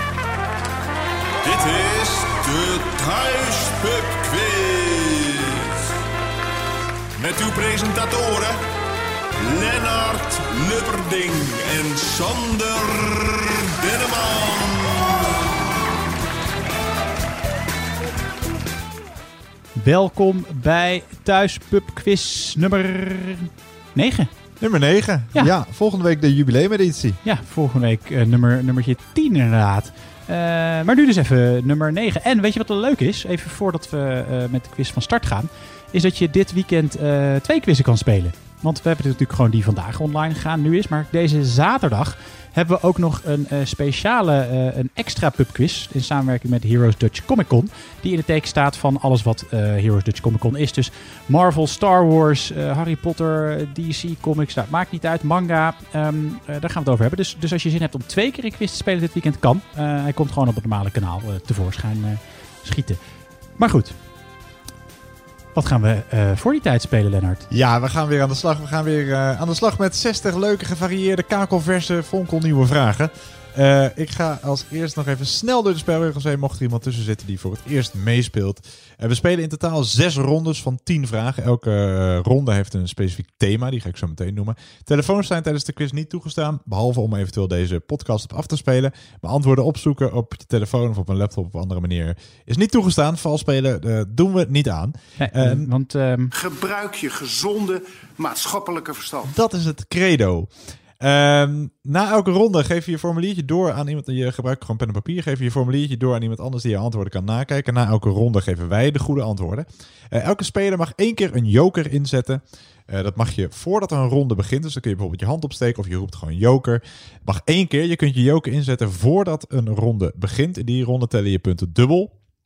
Dit is de Thuispub Quiz. Met uw presentatoren Lennart Lubberding en Sander Denneman. Welkom bij Thuis Pub Quiz nummer 9. Nummer 9. Ja. Ja. volgende week de jubileumeditie. Ja, volgende week eh, nummer, nummertje 10 inderdaad. Eh, maar nu dus even nummer 9. En weet je wat wel leuk is? Even voordat we eh, met de quiz van start gaan. Is dat je dit weekend eh, twee quizzen kan spelen. Want we hebben natuurlijk gewoon die vandaag online gegaan, nu is. Maar deze zaterdag hebben we ook nog een eh, speciale, eh, een extra pubquiz. In samenwerking met Heroes Dutch Comic Con. Die in het teken staat van alles wat eh, Heroes Dutch Comic Con is. Dus Marvel, Star Wars, Harry Potter, DC Comics. Nou, maakt niet uit. Manga. ehm, eh, daar gaan we het over hebben. Dus, dus als je zin hebt om twee keer een quiz te spelen dit weekend, kan. Hij komt gewoon op het normale kanaal tevoorschijn schieten. Maar goed. Wat gaan we eh, voor die tijd spelen, Lennart? Ja, we gaan weer aan de slag. We gaan weer eh, aan de slag met 60 leuke, gevarieerde, kakelverse, fonkelnieuwe vragen. Eh, ik ga als eerst nog even snel door de spelregels heen, mocht er iemand tussen zitten die voor het eerst meespeelt. Eh, we spelen in totaal zes rondes van 10 vragen. Elke eh, ronde heeft een specifiek thema, die ga ik zo meteen noemen. Telefoons zijn tijdens de quiz niet toegestaan, behalve om eventueel deze podcast op af te spelen. Maar antwoorden opzoeken op je telefoon of op een laptop op een andere manier is niet toegestaan. Vals spelen doen we niet aan. Want ehm, Gebruik je gezonde maatschappelijke verstand. Dat is het credo. Ehm, na elke ronde geef je je formuliertje door aan iemand. Je gebruikt gewoon pen en papier. Geef je je formuliertje door aan iemand anders die je antwoorden kan nakijken. Na elke ronde geven wij de goede antwoorden. Eh, elke speler mag één keer een joker inzetten. Eh, dat mag je voordat er een ronde begint. Dus dan kun je bijvoorbeeld je hand opsteken of je roept gewoon joker. Mag één keer. Je kunt je joker inzetten voordat een ronde begint. In die ronde tellen je punten dubbel.